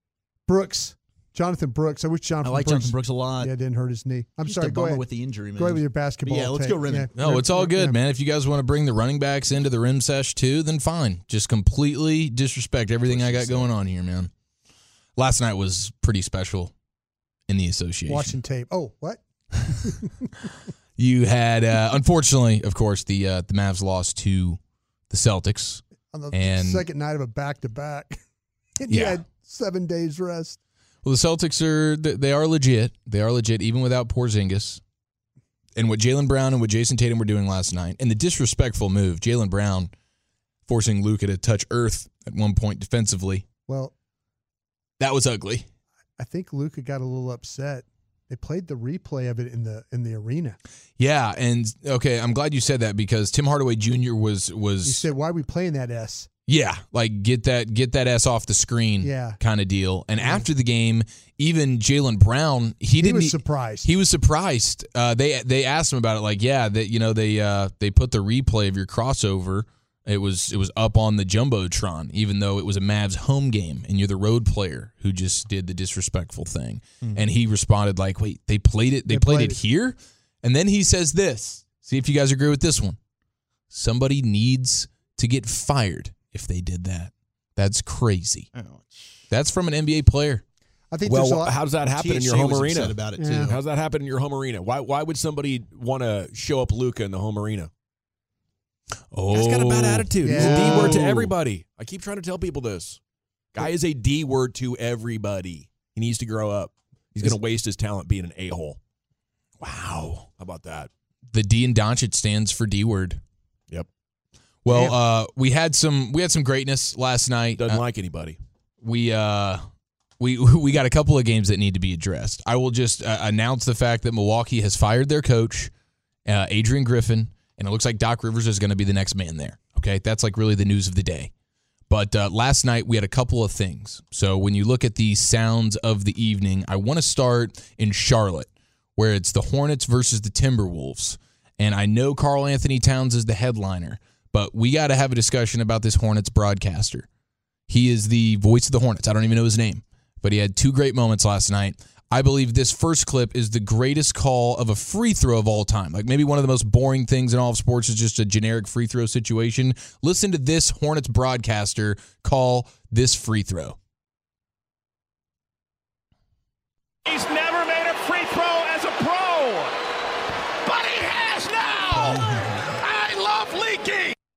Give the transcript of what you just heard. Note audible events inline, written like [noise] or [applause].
Brooks, Jonathan Brooks. I wish Jonathan. I like Brooks, Jonathan Brooks a lot. Yeah, didn't hurt his knee. I'm Just sorry. a Go ahead with the injury, Man. Go ahead with your basketball. Yeah, let's take. go Rim. Yeah. No, it's all good, Yeah. man. If you guys want to bring the running backs into the rim sesh too, then fine. Just completely disrespect everything I got going on here, man. Last night was pretty special in the association. Watching tape. Oh, what? [laughs] You had, uh, unfortunately, of course, the uh, the Mavs lost to the Celtics. On the And- second night of a back to back, and Yeah. you had seven days rest. Well, the Celtics are they are legit. They are legit, even without Porzingis. And what Jaylen Brown and what Jayson Tatum were doing last night, and the disrespectful move, Jaylen Brown forcing Luka to touch earth at one point defensively, Well, that was ugly. I think Luka got a little upset. They played the replay of it in the in the arena. Yeah, and okay, I'm glad you said that because Tim Hardaway Jr. was was You said, "Why are we playing that S?" Yeah, like get that get that s off the screen, Yeah. kind of deal. And after the game, even Jaylen Brown, he, He didn't. was surprised. He was surprised. Uh, they they asked him about it, like, yeah, that you know they uh, they put the replay of your crossover. It was it was up on the jumbotron, even though it was a Mavs home game, and you're the road player who just did the disrespectful thing. Hmm. And he responded like, "Wait, they played it. They, They played, played it it. here." And then he says this. See if you guys agree with this one. Somebody needs to get fired if they did that. That's crazy. That's from an NBA player. I think there's a Well, lot. how does that happen in your home arena? about it Yeah. too. How does that happen in your home arena? Why why would somebody want to show up Luka in the home arena? Oh, Guy's got a bad attitude. He's a D word to everybody. I keep trying to tell people this. Guy is a D word to everybody. He needs to grow up. He's going to waste his talent being an a hole. Wow. How about that? The D in Doncic stands for D word. Yep. Well, Damn. uh, we had some we had some greatness last night. Doesn't Uh, like anybody. we uh we [laughs] we got a couple of games that need to be addressed. I will just uh, announce the fact that Milwaukee has fired their coach, uh, Adrian Griffin, and it looks like Doc Rivers is going to be the next man there. Okay, that's like really the news of the day. But uh, last night we had a couple of things. So when you look at the sounds of the evening, I want to start in Charlotte, where it's the Hornets versus the Timberwolves. And I know Karl-Anthony Towns is the headliner, but we got to have a discussion about this Hornets broadcaster. He is the voice of the Hornets. I don't even know his name, but he had two great moments last night. I believe this first clip is the greatest call of a free throw of all time. Like maybe one of the most boring things in all of sports is just a generic free throw situation. Listen to this Hornets broadcaster call this free throw. He's never